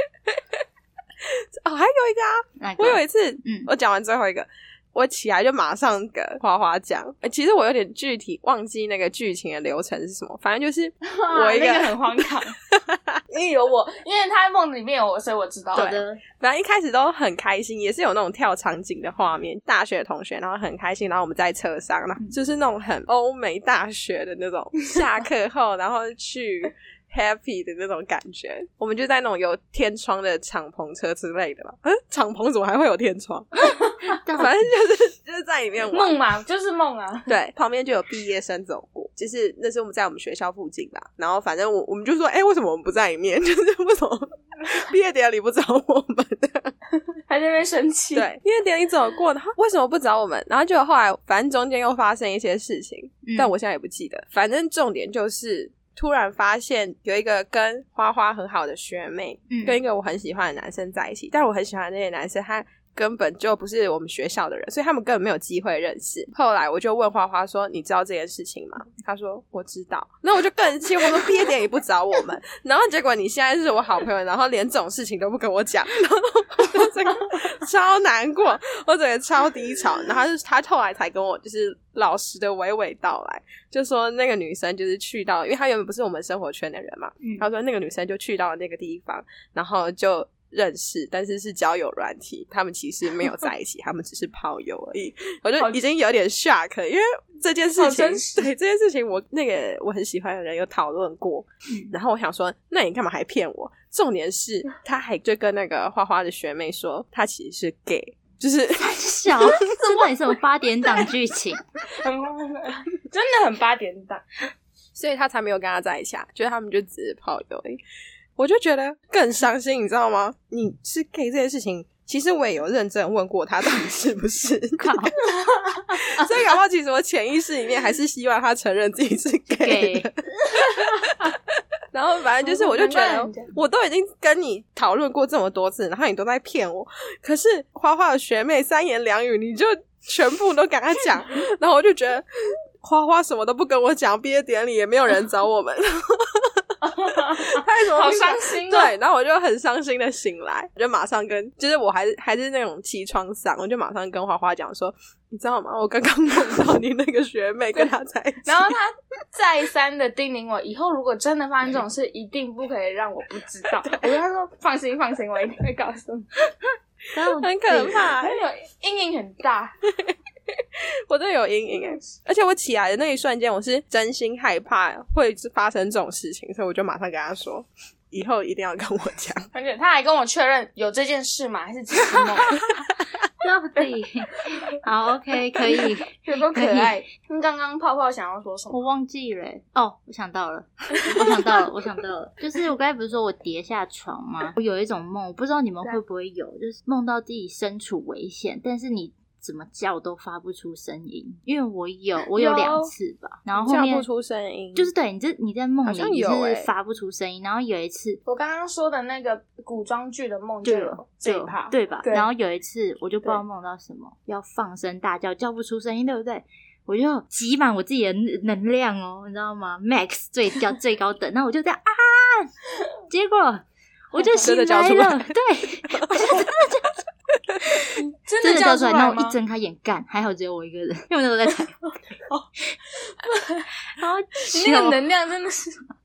哦，还有一个啊，那个 我有一次，嗯我讲完最后一个，我起来就马上给花花讲。呃其实我有点具体忘记那个剧情的流程是什么，反正就是哇我一个那很荒唐， 因为有我，因为他在梦里面有我，所以我知道。哎好的，反正一开始都很开心，也是有那种跳场景的画面，大学同学，然后很开心，然后我们在车上，然后就是那种很欧美大学的那种下课后，然后去 happy 的那种感觉。我们就在那种有天窗的敞篷车之类的吧，嗯，敞篷怎么还会有天窗？但反正就是就是在里面玩。梦嘛，就是梦 啊。对，旁边就有毕业生走过，就是那是我们在我们学校附近吧。然后反正我我们就说，哎、为什么我们不在里面？ 就是为什么毕业典礼不找我们？ 还在那边生气。，对，毕业典礼走过，然后为什么不找我们？然后就后来，反正中间又发生一些事情，嗯但我现在也不记得。反正重点就是。突然发现有一个跟花花很好的学妹，嗯跟一个我很喜欢的男生在一起，但我很喜欢的那个男生，他根本就不是我们学校的人，所以他们根本没有机会认识。后来我就问花花说：“你知道这件事情吗？”他说：“我知道。”那我就更气，我说：“毕业典礼不找我们，然后结果你现在是我好朋友，然后连这种事情都不跟我讲，然后我就整个超难过，我整个超低潮。然后他就他后来才跟我就是老实的娓娓道来，就说那个女生就是去到，因为她原本不是我们生活圈的人嘛，嗯他说那个女生就去到那个地方，然后就。认识，但是是交友软体，他们其实没有在一 起，他们只是炮友而已。我就好已经有点 shock，因为这件事好情真，实对这件事情我，那个我很喜欢的人有讨论过，嗯然后我想说，那你干嘛还骗我？重点是，他还就跟那个花花的学妹说，他其实是 gay，就是小，这到底什么八点档剧 情？很真的很八点档。所以他才没有跟他在一起啊，就是他们就只是炮友而已。我就觉得更伤心，你知道吗？你是 gay 这件事情，其实我也有认真问过他到底是不是。 靠所以，然后其实我潜意识里面还是希望他承认自己是 gay 的。然后反正就是，我就觉难怪得人家我都已经跟你讨论过这么多次，然后你都在骗我。可是花花的学妹三言两语，你就全部都跟他 讲，然后我就觉得花花什么都不跟我讲，毕业典礼也没有人找我 们，太好伤心、哦。对，然后我就很伤心的醒来，我就马上跟，就是我还是还是那种气创伤，我就马上跟花花讲说，你知道吗？我刚刚梦到你那个学妹跟她在一起，然后他再三的叮咛我，以后如果真的发生这种事，一定不可以让我不知道。我跟他说放心放心，我一定会告诉你。到底很可怕还，有阴影很大，我真的有阴影哎。而且我起来的那一瞬间，我是真心害怕会发生这种事情，所以我就马上跟他说，以后一定要跟我 讲。而且他还跟我确认有这件事吗？还是只是梦？到底好 OK 可以，有多可爱！跟刚刚泡泡想要说什么？我忘记了欸哦，我想到了，我想到了，我想到了，就是我刚才不是说我跌下床吗？我有一种梦，我不知道你们会不会有，就是梦到自己身处危险，但是你。怎么叫都发不出声音，因为我有我有有两次吧，然后后叫面不出声音，就是对你这你在梦好里像你有欸是发不出声音，然后有一次我刚刚说的那个古装剧的梦就对有这一趴，对吧？对然后有一次我就不知道对梦到什么，要放声大叫，叫不出声音，对不对？我就挤满我自己的能能量哦，你知道吗？max 最高最高等，那我就这样啊，结果我就醒来真的叫出了，来对，我就真真的的叫叫出出来，然来后吗一？睁开眼，干，还好只有我一个人，因为我那时候在采访， 然后你那就个能量真的是